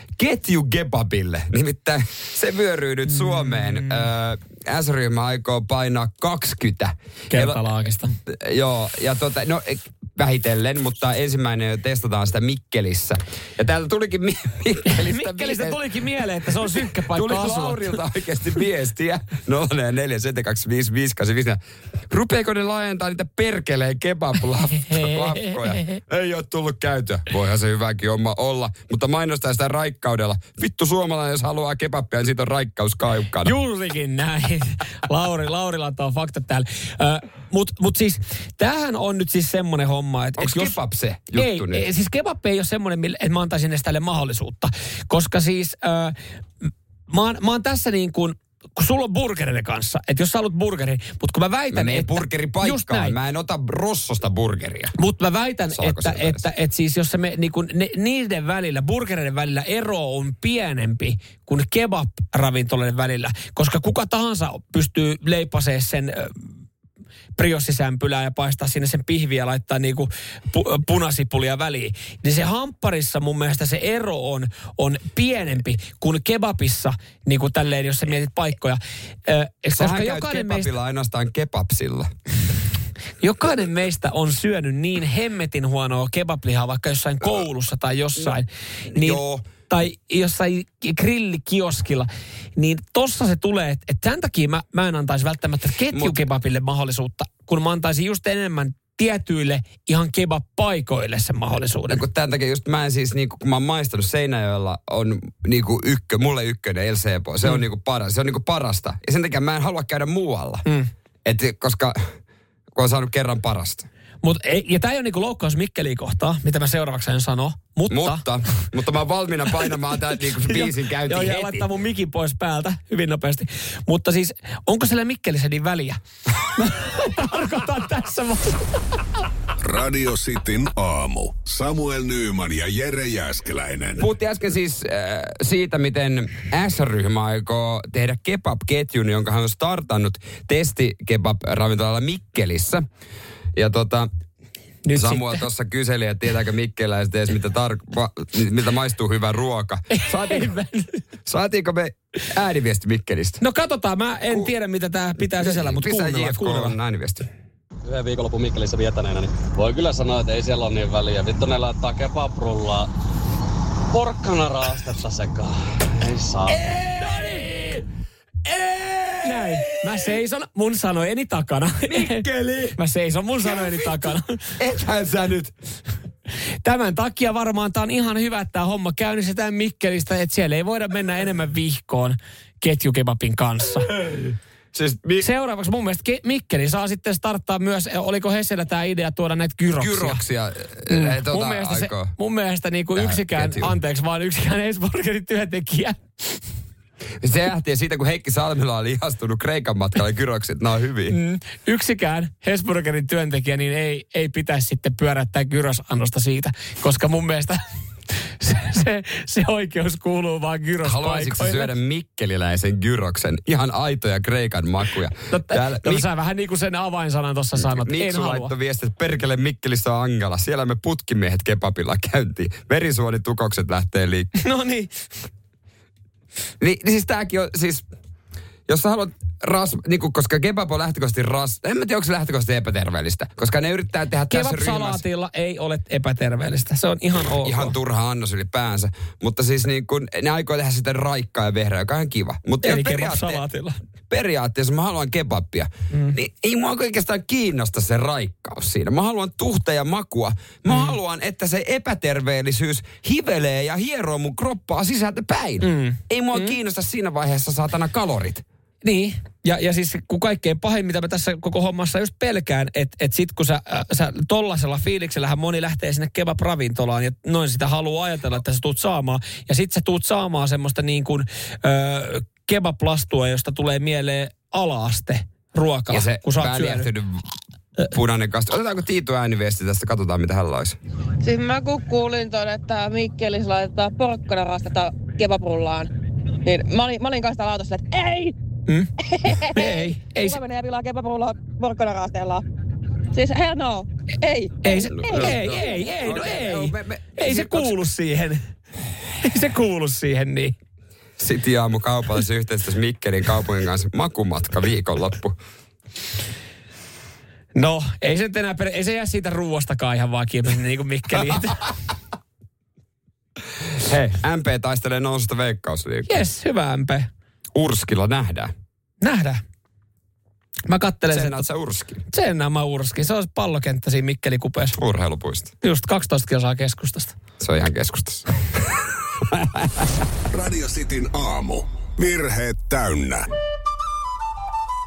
ketjugebabille. Nimittäin se vyöryy nyt Suomeen. Mm. Öö, S-ryhmä aikoo painaa 20. Kertalaakista. Joo, ja tota, no e, vähitellen, mutta ensimmäinen testataan sitä Mikkelissä. Ja täältä tulikin mi- Mikkelistä, Mikkelistä vie- tulikin mieleen, että se on synkkä paikka Tuli asua. Laurilta oikeasti viestiä. 04472555. Rupeeko ne laajentaa niitä perkeleen kebab-lafkoja? Ei ole tullut käytöä. Voihan se hyväkin oma olla, mutta mainostaa sitä raikkaudella. Vittu suomalainen, jos haluaa kebabia, niin siitä on raikkaus kaukana. Juurikin näin. Lauri, Laurilla on fakta täällä. Ö, mut, mut siis, tämähän on nyt siis semmoinen homma, että... Onko et jos- kebab se juttu ei, nyt? ei, siis kebab ei ole semmoinen, että mä antaisin edes tälle mahdollisuutta. Koska siis ö, mä, oon, mä oon tässä niin kuin, kun sulla on burgerinen kanssa, että jos sä haluat burgerin, mutta kun mä Mä väitän, menen että... burgeripaikkaan. Mä en ota rossosta burgeria. Mutta mä väitän, Saako että, sieltä että, että, siis jos se me, niin kun ne, niiden välillä, burgereiden välillä ero on pienempi kuin kebab-ravintoloiden välillä, koska kuka tahansa pystyy leipasee sen briossisämpylää ja paistaa sinne sen pihviä ja laittaa niinku pu, punasipulia väliin. Niin se hampparissa mun mielestä se ero on, on pienempi kuin kebabissa, niin kuin tälleen, jos sä mietit paikkoja. Ö, koska jokainen kebabilla meistä, ainoastaan kebabsilla. Jokainen meistä on syönyt niin hemmetin huonoa kebablihaa vaikka jossain koulussa tai jossain. Niin, joo. Tai jossain grillikioskilla. Niin tossa se tulee, että, sen takia mä, mä en antaisi välttämättä ketjukebabille mahdollisuutta, kun mä antaisin just enemmän tietyille ihan kebab-paikoille sen mahdollisuuden. kun tämän takia just mä en siis, niinku, kun mä oon maistanut Seinäjoella, on niinku ykkö, mulle ykkönen El. Se on niinku paras, se on niinku parasta. Ja sen takia mä en halua käydä muualla. Mm. Et, koska kun on saanut kerran parasta. Mut ei, ja tämä ei ole niinku loukkaus Mikkeliä kohtaa, mitä mä seuraavaksi en sano. Mutta, Mutta, mutta mä oon valmiina painamaan tämän niinku biisin Joo, käyntiin ja heti. laittaa mun mikin pois päältä hyvin nopeasti. Mutta siis, onko sillä Mikkelissä niin väliä? Tarkoitan tässä vaan. Radio Cityn aamu. Samuel Nyyman ja Jere Jäskeläinen. Puhuttiin äsken siis äh, siitä, miten S-ryhmä aikoo tehdä kebab-ketjun, jonka hän on startannut testikebab-ravintolalla Mikkelissä. Ja tota, Nyt Samuel tuossa kyseli, että tietääkö mikkeläiset edes, mitä, tar- va- miltä maistuu hyvä ruoka. Saatiinko, saatiinko me ääniviesti Mikkelistä? No katsotaan, mä en tiedä mitä tää pitää sisällä, mutta kuunnellaan, kuunnellaan. ääniviesti. yhden viikonlopun Mikkelissä vietäneenä, niin voi kyllä sanoa, että ei siellä ole niin väliä. Vittu ne laittaa kebabrullaa porkkana raastetta sekaan. Ei saa. Näin. Mä seison mun sanojeni takana. Mikkeli! Mä seison mun sanojeni takana. Ethän sä nyt. Tämän takia varmaan tää on ihan hyvä, että tämä homma käynnistetään Mikkelistä, että siellä ei voida mennä enemmän vihkoon ketjukebabin kanssa. Siis mi- Seuraavaksi mun mielestä Ke- Mikkeli saa sitten starttaa myös, oliko Hesellä tämä idea tuoda näitä gyroksia? Kyroksia. Mm. Mm. mun Tota, mielestä, se, mun mielestä niin Tähän yksikään, ketjuun. anteeksi vaan yksikään Hesburgerin työntekijä Se lähtee siitä, kun Heikki Salmila oli ihastunut Kreikan matkalle Kyrokset, nämä on hyviä. Mm, yksikään Hesburgerin työntekijä niin ei, ei pitäisi sitten pyörättää gyrosannosta siitä, koska mun mielestä se, se, se oikeus kuuluu vaan Haluaisitko gyrospaikoille. syödä mikkeliläisen gyroksen? Ihan aitoja Kreikan makuja. No, Täällä, no, Mik- sä vähän niin kuin sen avainsanan tuossa sanot. Halua. laittoi viesti, että perkele Mikkelissä on Angala. Siellä me putkimiehet kebabilla käyntiin. Verisuonitukokset lähtee liikkeelle. No niin. Niin, niin siis tääkin on, siis, jos sä haluat ras, niin kuin, koska kebab on lähtökohtaisesti ras, en mä tiedä, onko se lähtökohtaisesti epäterveellistä, koska ne yrittää tehdä tässä ryhmässä Kebab-salaatilla ei ole epäterveellistä. Se on ihan ok. ihan turha annos ylipäänsä. Mutta siis niin kun, ne aikoo tehdä sitä raikkaa ja vehreä, joka on kiva. Mutta Eli jos periaatte- kebab-salaatilla. Periaatteessa mä haluan kebabia, mm. niin ei mua oikeastaan kiinnosta se raikkaus siinä. Mä haluan tuhta ja makua. Mä mm. haluan, että se epäterveellisyys hivelee ja hieroo mun kroppaa sisältä päin. Mm. Ei mua mm. kiinnosta siinä vaiheessa saatana kalorit. Niin. Ja, ja siis kun kaikkein pahin, mitä mä tässä koko hommassa just pelkään, että et sit kun sä, äh, sä tollasella fiiliksellähän moni lähtee sinne kebab-ravintolaan ja noin sitä haluaa ajatella, että sä tuut saamaan. Ja sit sä tuut saamaan semmoista niin kuin ö, kebab-lastua, josta tulee mieleen alaaste ruokala, Ja se kun sä oot syönyt. punainen kastu. Otetaanko Tiito ääniviesti tästä? Katsotaan, mitä hän laisi. Siis mä kun kuulin ton, että Mikkelis laitetaan porkkanarastetta kebabrullaan, niin mä olin, mä olin kanssa lautassa, että ei! Mm? ei, ei, Kuka se, menee vilaa kebabrullaa porkkanarasteella? Siis hell no! Ei! ei, se, ei, ei, ei, ei, no ei. Me- Ei se kuulu siihen. Ei se kuulu siihen niin. City aamu kaupallisessa yhteistyössä Mikkelin kaupungin kanssa makumatka viikonloppu. No, ei se, enää, per- ei se jää siitä ruuastakaan ihan vaan kiinni, niin kuin Mikkeli. Hei, MP taistelee noususta veikkausliikaa. Jes, hyvä MP. Urskilla nähdään. Nähdään. Mä kattelen Sen sen. sä Urski. Sen mä urskin. Se on pallokenttä siinä Mikkeli kupeessa. Urheilupuisto. Just 12 kilsaa keskustasta. Se on ihan keskustassa. Radio Cityn aamu. Virheet täynnä.